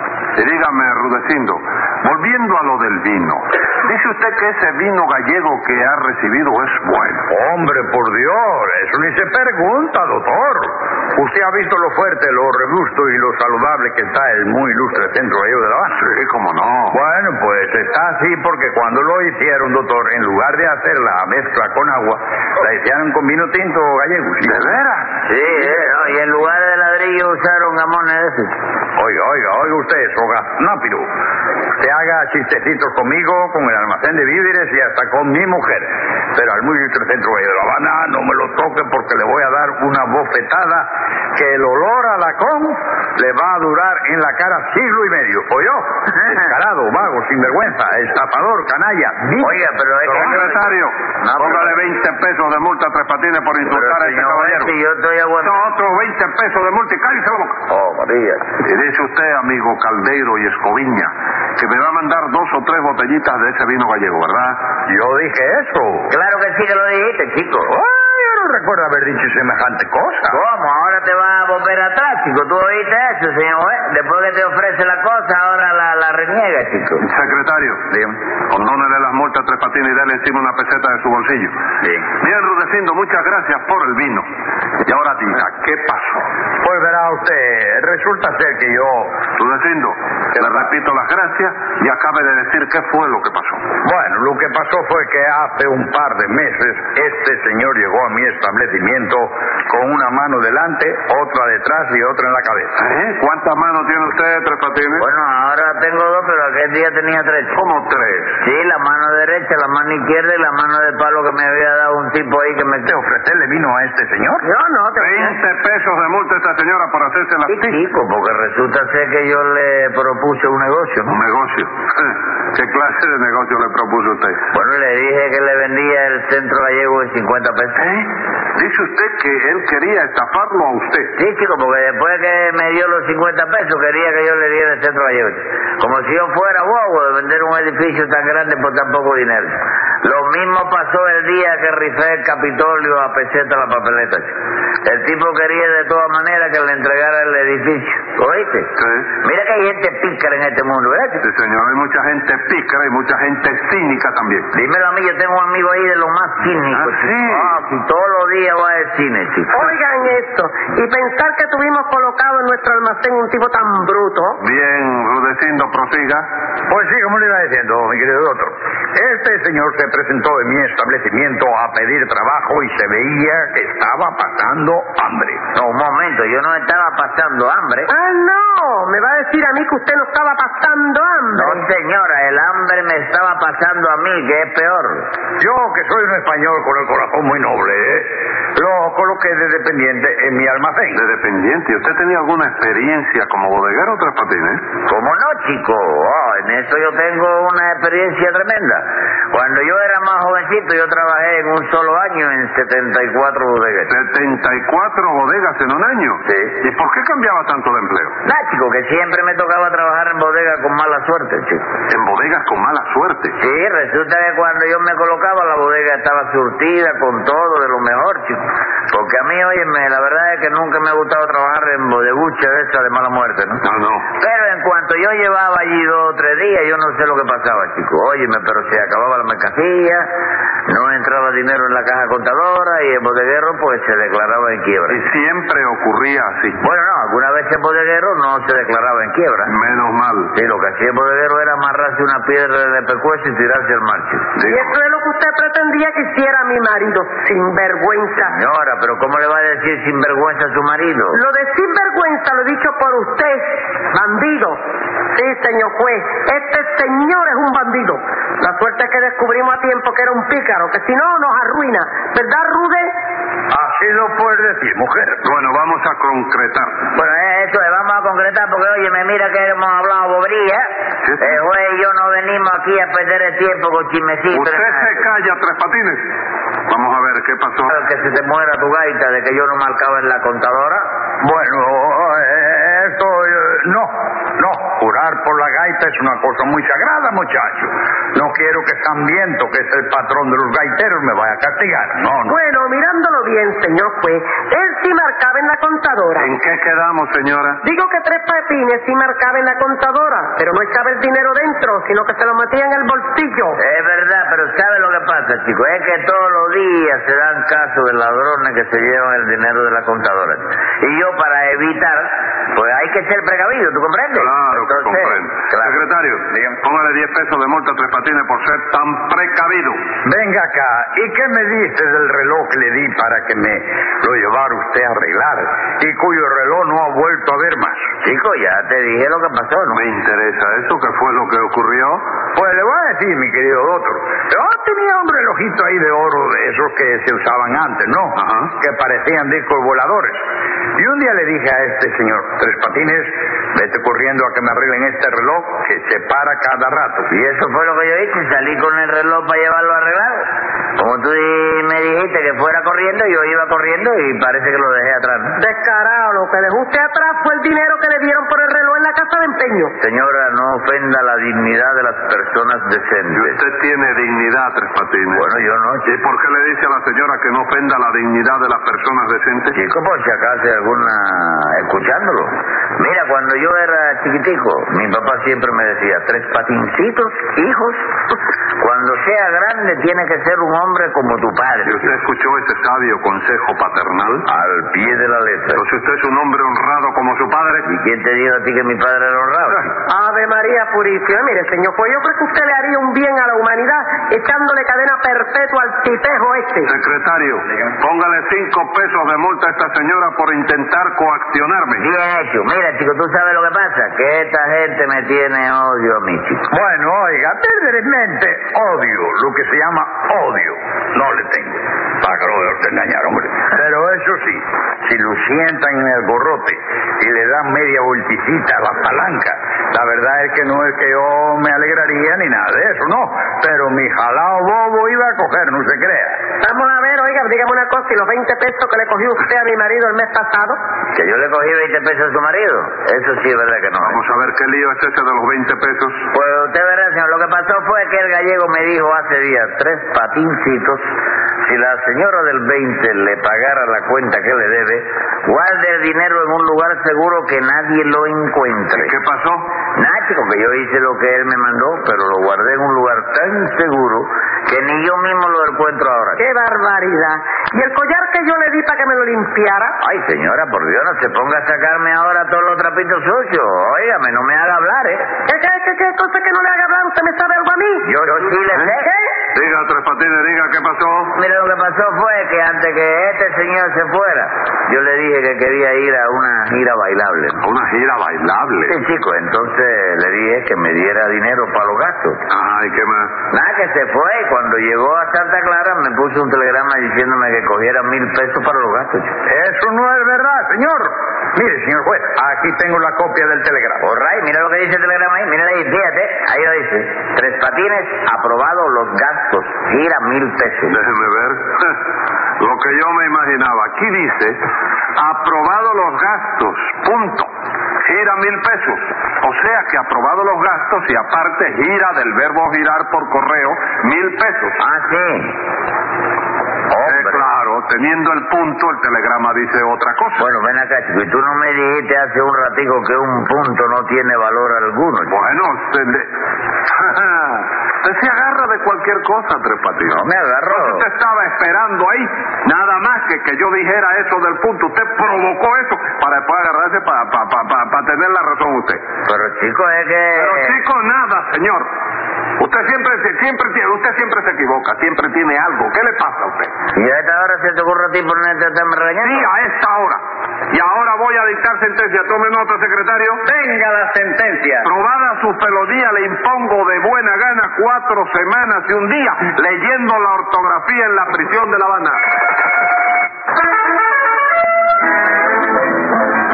Y dígame, Rudecindo, volviendo a lo del vino, dice usted que ese vino gallego que ha recibido es bueno. Hombre, por Dios, eso ni se pregunta, doctor. Usted ha visto lo fuerte, lo robusto y lo saludable que está el muy ilustre centro de de La Habana. Sí, cómo no. Bueno, pues está así porque cuando lo hicieron, doctor, en lugar de hacer la mezcla con agua, la hicieron con vino tinto gallego. ¿sí? ¿De veras? Sí, eh, no, y en lugar de ladrillo usaron gamones de esos. Oiga, oiga, oiga usted, soga nápiro. Usted haga chistecitos conmigo, con el almacén de víveres y hasta con mi mujer. Pero al muy ilustre centro de La Habana no me lo toque porque le voy a dar una bofetada que el olor a lacón le va a durar en la cara siglo y medio. ¿Oyó? Descarado, vago, sinvergüenza, estafador, canalla. Oiga, pero es que... Secretario, No, pero- póngale 20 pesos de multa a Tres Patines por insultar a este Señor, caballero. si yo estoy Son aguantando... otros 20 pesos de multa y cállese la boca. Oh, María. Y dice usted, amigo Caldeiro y Escoviña, que me va a mandar dos o tres botellitas de ese vino gallego, ¿verdad? Yo dije eso. Claro que sí que lo dijiste, chico. Ay, yo no recuerdo haber dicho semejante cosa. ¿Cómo? Ahora te vas a volver atrás, chico. ¿Tú oíste eso, señor? juez? Después que te ofrece la cosa, ahora la, la reniega, chico. Secretario, Dígame. condónele las multas a Tres Patines y dale encima una peseta de su bolsillo. Bien. Bien, Rudecindo, muchas gracias por el vino. Y ahora diga, ¿qué pasó? Pues verá usted, resulta ser que yo... Rudecindo, le repito las gracias y acabe de decir qué fue lo que pasó. Bueno, lo que pasó fue que hace un par de meses este señor llegó a mi establecimiento con una mano delante, otra detrás y otra en la cabeza. ¿Eh? ¿Cuántas manos tiene usted, Tres Patines? Bueno, ahora tengo dos, pero aquel día tenía tres. como tres. Sí, la mano derecha, la mano izquierda y la mano de palo que me había dado un tipo ahí que me... ¿Te ofrecerle vino a este señor? No, no, te 20 pesos de multa a esta señora por hacerse la... Sí, chico, porque resulta ser que yo le propuse un negocio, ¿no? Un negocio. ¿Qué clase de negocio le propuso usted? Bueno, le dije que le vendía el centro gallego en 50 pesos. ¿Eh? Dice usted que él quería estafarlo a usted. Sí, chico, porque después que me dio los 50 pesos quería que yo le diera el centro gallego. Como si yo fuera bobo de vender un edificio tan grande por tan poco dinero. Lo mismo pasó el día que rifé el Capitolio a peseta la papeleta. chico. El tipo quería de todas maneras que le entregara el edificio. ¿Oíste? Sí. Mira que hay gente pícara en este mundo, ¿verdad? chico? Sí, señor, hay mucha gente pícara y mucha gente cínica también. Dímelo a mí, yo tengo un amigo ahí de los más cínicos. chico. ¿Ah, sí? Ah, sí, todos los días va al cine, chico. Oigan esto, y pensar que tuvimos colocado en nuestro almacén un tipo tan bruto. Bien, Rudecindo, prosiga. Pues sí, como le iba diciendo, mi querido doctor. Este señor se presentó en mi establecimiento a pedir trabajo y se veía que estaba pasando hambre. No, un momento, yo no estaba pasando hambre. Ah, no, me va a decir a mí que usted no estaba pasando hambre. No, señora, el hambre me estaba pasando a mí, que es peor. Yo, que soy un español con el corazón muy noble, ¿eh? lo coloqué de dependiente en mi almacén. De dependiente, ¿y ¿usted tenía alguna experiencia como bodeguero, Tres Patines? ¿Cómo no, chico? Oh, en eso yo tengo una experiencia tremenda. Cuando yo era más jovencito, yo trabajé en un solo año en 74 bodegas. 74 bodegas en un año. Sí. ¿Y por qué cambiaba tanto de empleo? Nah, chico, que siempre me tocaba trabajar en bodegas con mala suerte, chico. En bodegas con mala suerte. Sí, resulta que cuando yo me colocaba la bodega estaba surtida con todo de lo mejor, chico. Porque a mí, óyeme, la verdad es que nunca me ha gustado trabajar en bodegucha de esa de mala muerte, ¿no? No, no. Pero en cuanto yo llevaba allí dos o tres días, yo no sé lo que pasaba, chico. Óyeme, pero se acababa la mercancía, no entraba dinero en la caja contadora y el bodeguero pues se declaraba en quiebra. Y siempre ocurría así. Bueno, no, alguna vez el bodeguero no se declaraba en quiebra. Menos mal. Sí, lo que hacía el bodeguero era amarrarse una piedra de pescuezo y tirarse al mar, chico. Y Digo, eso es lo que usted pretendía que hiciera mi marido, sinvergüenza. Señora, pero ¿cómo le va a decir sinvergüenza a su marido? Lo de sinvergüenza lo he dicho por usted, bandido. Sí, señor juez, este señor es un bandido. La suerte es que descubrimos a tiempo que era un pícaro, que si no nos arruina. ¿Verdad, Rude? Así lo puedes decir, mujer. Bueno, vamos a concretar. Bueno, eh, esto es, vamos a concretar porque, oye, me mira que hemos hablado bobería. Sí. El juez y yo no venimos aquí a perder el tiempo con chismecitos. Usted nada. se calla, Tres Patines. Vamos a ver qué pasó. Claro Que se te muera tu gaita de que yo no marcaba en la contadora. Bueno, eh, esto eh, no, no, jurar por la gaita es una cosa muy sagrada, muchacho. No quiero que Sambiento, que es el patrón de los gaiteros, me vaya a castigar. No, no. Bueno, mirándolo bien, señor juez, él sí marcaba en la contadora. ¿En qué quedamos, señora? Digo que tres patines sí marcaba en la contadora, pero no estaba el dinero dentro, sino que se lo metía en el bolsillo. Es verdad, pero ¿sabe lo que pasa, chico? Es que todos los días se dan casos de ladrones que se llevan el dinero de la contadora. Y yo, para evitar, pues hay que ser precavido, ¿tú comprendes? Claro que Entonces, comprendo. claro. Secretario, póngale 10 pesos de multa a Tres Patines por ser tan precavido. Venga acá, ¿y qué me dice del reloj que le di para que me lo llevara usted a arreglar y cuyo reloj no ha vuelto a ver más? Chico, ya te dije lo que pasó, ¿no? Me interesa eso, que fue lo que ocurrió. Pues le voy a decir, mi querido doctor, yo ah, tenía un relojito ahí de oro de esos que se usaban antes, ¿no? Ajá. Que parecían discos voladores. Y un día le dije a este señor, Tres Patines, vete corriendo a que me arreglen este reloj que se para cada rato. Y eso fue lo que yo hice, salí con el reloj para llevarlo arreglado. Como tú di- me dijiste que fuera corriendo, yo iba corriendo y parece que lo dejé atrás. ¿no? Descarado, lo que dejó usted atrás fue el dinero que le dieron por el reloj en la casa de empeño. Señora, no ofenda la dignidad de las personas Y decentes. usted tiene dignidad, Tres Patines. Bueno, yo no, ¿Y por qué le dice a la señora que no ofenda la dignidad de las personas decentes? Chico, por si acaso hay alguna escuchándolo. Mira, cuando yo era chiquitico, mi papá siempre me decía, tres patincitos, hijos, cuando sea grande tiene que ser un hombre como tu padre. ¿Y usted escuchó ese sabio consejo paternal? Al pie de la letra. Entonces usted es un hombre honrado como su padre. ¿Y quién te dijo a ti que mi padre era honrado? Ave María Purísima, mire señor juez, yo creo que usted le haría un bien a la humanidad echándole cadena perpetua al titejo este. Secretario, póngale cinco pesos de multa a esta señora por intentar coaccionarme. Bien hecho. Mira, chico, tú sabes lo que pasa. Que esta gente me tiene odio a mí, chico. Bueno, oiga, verdaderamente odio, lo que se llama odio. No le tengo. Para que lo de usted engañar, hombre. Pero eso sí, si lo sientan en el gorrote y le dan media vuelticita a la palanca, la verdad es que no es que yo me alegraría ni nada de eso, no. Pero mi jalao bobo iba a coger, no se crea. Vamos a ver, oiga, dígame una cosa, y los 20 pesos que le cogió usted a mi marido el mes pasado, Que yo le cogí 20 pesos a su marido. Eso sí es verdad que no. Vamos a ver qué lío es ese de los 20 pesos. Pues usted verá, señor, lo que pasó fue que el gallego me dijo hace días, tres patincitos, si la señora del 20 le pagara la cuenta que le debe, guarde el dinero en un lugar seguro que nadie lo encuentre. ¿Qué pasó? Nada, chico, que yo hice lo que él me mandó, pero lo guardé en un lugar tan seguro que ni yo mismo lo encuentro ahora. qué barbaridad. Y el collar que yo le di para que me lo limpiara, Ay, señora, por Dios, no se ponga a sacarme ahora todos los trapitos sucios. Óigame, no me haga hablar, ¿eh? es que, es que, que cosa que no le haga hablar, usted me sabe algo a mí. Yo, yo sí le sé. Diga, Tres Patines, diga qué pasó. Mira, lo que pasó fue que antes que este señor se fuera, yo le dije que quería ir a una gira bailable. A una gira bailable. Sí, chico, entonces le dije que me diera dinero para los gastos. Ay, ¿qué más? Nada, que se fue y cuando llegó a Santa Clara me puso un telegrama diciéndome que cogiera mil pesos para los gastos. chico. Eso no es verdad, señor. Mire, señor juez, aquí tengo la copia del telegrama. Orray, mira lo que dice el telegrama ahí, mira ahí, fíjate, ahí lo dice. Tres patines, aprobado los gastos, gira mil pesos. Déjeme ver. Lo que yo me imaginaba. Aquí dice, aprobado los gastos, punto. Gira mil pesos. O sea que aprobado los gastos y aparte gira del verbo girar por correo mil pesos. Ah, sí. Eh, Hombre. claro, teniendo el punto, el telegrama dice otra cosa. Bueno, ven acá, chico, y tú no me dijiste hace un ratico que un punto no tiene valor alguno. chico. Bueno, usted le- Usted se agarra de cualquier cosa, Tres Patines. No me agarro. Usted estaba esperando ahí nada más que que yo dijera eso del punto. Usted provocó eso para después agarrarse para tener la razón usted. Pero chico, es que... Pero chico, nada, señor. Usted siempre, se- siempre, tiene- usted siempre se equivoca, siempre tiene algo. ¿Qué le pasa a usted? ¿Y a esta hora se te ocurre a ti ponerte a estarme Sí, regañando? a esta hora. Y ahora voy a dictar sentencia. Tome nota, secretario. Venga la sentencia. Probada su felonía, le impongo de buena gana cuatro semanas y un día leyendo la ortografía en la prisión de La Habana.